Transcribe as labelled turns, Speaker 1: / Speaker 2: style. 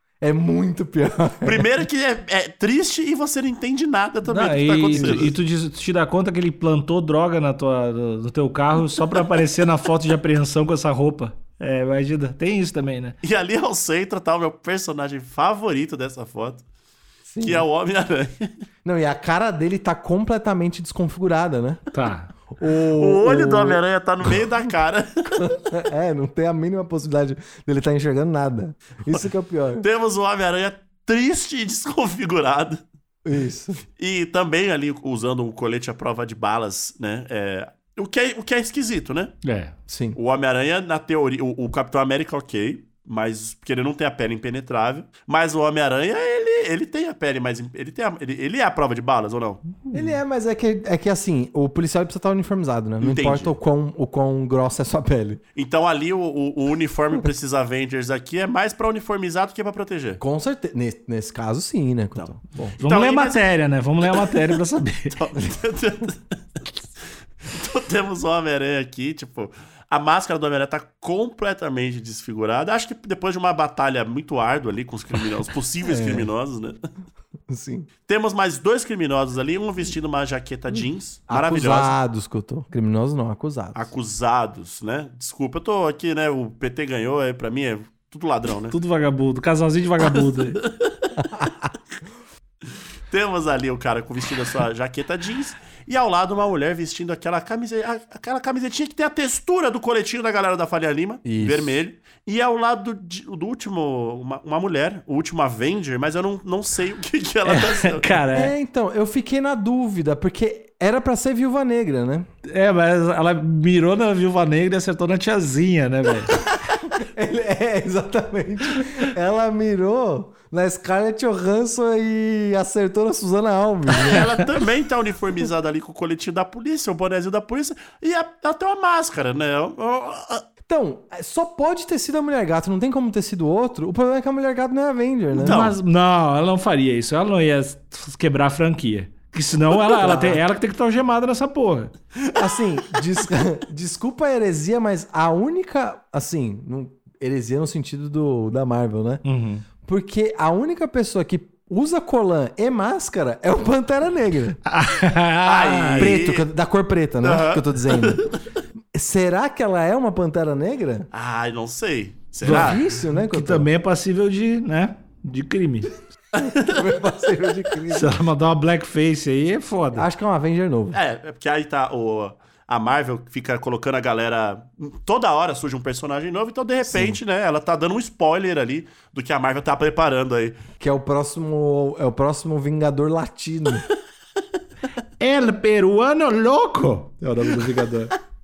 Speaker 1: é muito pior.
Speaker 2: Primeiro que é, é triste e você não entende nada também do
Speaker 3: Não,
Speaker 2: que tá
Speaker 3: e, tu-
Speaker 2: acontecendo.
Speaker 3: e tu, diz- tu te dá conta que ele plantou droga na tua, no no teu carro só pra aparecer na foto de apreensão com essa roupa. É, imagina. Tem isso também, né?
Speaker 2: E ali ao centro tá o meu personagem favorito dessa foto,
Speaker 1: Sim.
Speaker 2: que é o Homem-Aranha.
Speaker 1: Não, e a cara dele tá completamente desconfigurada, né?
Speaker 3: Tá.
Speaker 2: O olho do Homem-Aranha tá no meio da cara.
Speaker 1: É, não tem a mínima possibilidade dele estar enxergando nada. Isso que é o pior.
Speaker 2: Temos o Homem-Aranha triste e desconfigurado.
Speaker 1: Isso.
Speaker 2: E também ali usando um colete à prova de balas, né? É, o, que é, o que é esquisito, né?
Speaker 3: É.
Speaker 1: Sim.
Speaker 2: O Homem-Aranha, na teoria. O, o Capitão América, ok. Mas. Porque ele não tem a pele impenetrável. Mas o Homem-Aranha, ele, ele tem a pele mais. im- Ele, tem a- ele, ele é a prova de balas ou não?
Speaker 1: Ele é, mas é que, é que assim, o policial precisa estar uniformizado, né? Não
Speaker 2: Entendi.
Speaker 1: importa o quão, o quão grossa é sua pele.
Speaker 2: Então ali o, o- o uniforme precisa Avengers aqui é mais pra uniformizar do que pra proteger.
Speaker 1: Com certeza. Nesse, nesse caso, sim, né? Couto? Bom.
Speaker 3: Vamos
Speaker 2: Então,
Speaker 3: ler a
Speaker 2: aí, mas-
Speaker 3: matéria, né? Vamos ler a matéria pra saber.
Speaker 2: Então, Então, temos o Homem-Aranha aqui, tipo. A máscara do Homem-Aranha tá completamente desfigurada. Acho que depois de uma batalha muito árdua ali com os criminosos, os possíveis criminosos, né?
Speaker 1: Sim.
Speaker 2: Temos mais dois criminosos ali, um vestindo uma jaqueta jeans maravilhosa.
Speaker 1: Acusados, Couto. Criminosos não, acusados.
Speaker 2: Acusados, né? Desculpa, eu tô aqui, né? O PT ganhou, aí pra mim é tudo ladrão, né?
Speaker 3: Tudo vagabundo, casalzinho de vagabundo. aí.
Speaker 2: Temos ali o cara com vestindo a sua jaqueta jeans e ao lado uma mulher vestindo aquela, camise... a- aquela camisetinha que tem a textura do coletinho da galera da Faria Lima,
Speaker 1: Isso.
Speaker 2: vermelho. E ao lado de- do último, uma, uma mulher, o último Avenger, mas eu não, não sei o que, que ela tá sendo.
Speaker 3: Cara, é.
Speaker 1: É, então, eu fiquei na dúvida, porque era pra ser viúva negra, né?
Speaker 3: é, mas ela mirou na viúva negra e acertou na tiazinha, né, velho?
Speaker 1: Ele- é, exatamente. Ela mirou na Scarlett Johansson e acertou na Suzana Alves. né?
Speaker 2: Ela também tá uniformizada ali com o coletinho da polícia, o bonézinho da polícia, e a- ela tem uma máscara, né? Eu- eu-
Speaker 1: Então, só pode ter sido a Mulher Gato, não tem como ter sido outro. O problema é que a Mulher Gato não é Avenger, né?
Speaker 2: Então.
Speaker 3: Mas, não, ela não faria isso. Ela não ia s- quebrar a franquia. Porque senão ela, ela, tem, ela que tem que estar algemada nessa porra.
Speaker 1: Assim, des- desculpa a heresia, mas a única. Assim, não- heresia no sentido do, da Marvel, né?
Speaker 3: Uhum.
Speaker 1: Porque a única pessoa que usa colã e máscara é o Pantera Negra.
Speaker 2: Aí-
Speaker 1: Preto, que eu- da cor preta, né?
Speaker 2: Aham.
Speaker 1: Que eu tô dizendo. Será que ela é uma Pantera Negra?
Speaker 2: Ai, não sei.
Speaker 1: Do
Speaker 2: Será?
Speaker 1: ofício, né?
Speaker 3: que também é passível de, né, de crime.
Speaker 1: é parceiro de
Speaker 3: Se
Speaker 1: crise.
Speaker 3: ela mandar uma blackface aí, é foda.
Speaker 1: Acho que é um Avenger novo.
Speaker 2: É, é porque aí tá o. A Marvel fica colocando a galera. Toda hora surge um personagem novo, então de repente, né? Ela tá dando um spoiler ali do que a Marvel tá preparando aí.
Speaker 1: Que é o próximo. É o próximo Vingador Latino.
Speaker 3: El peruano louco é o nome do Vingador.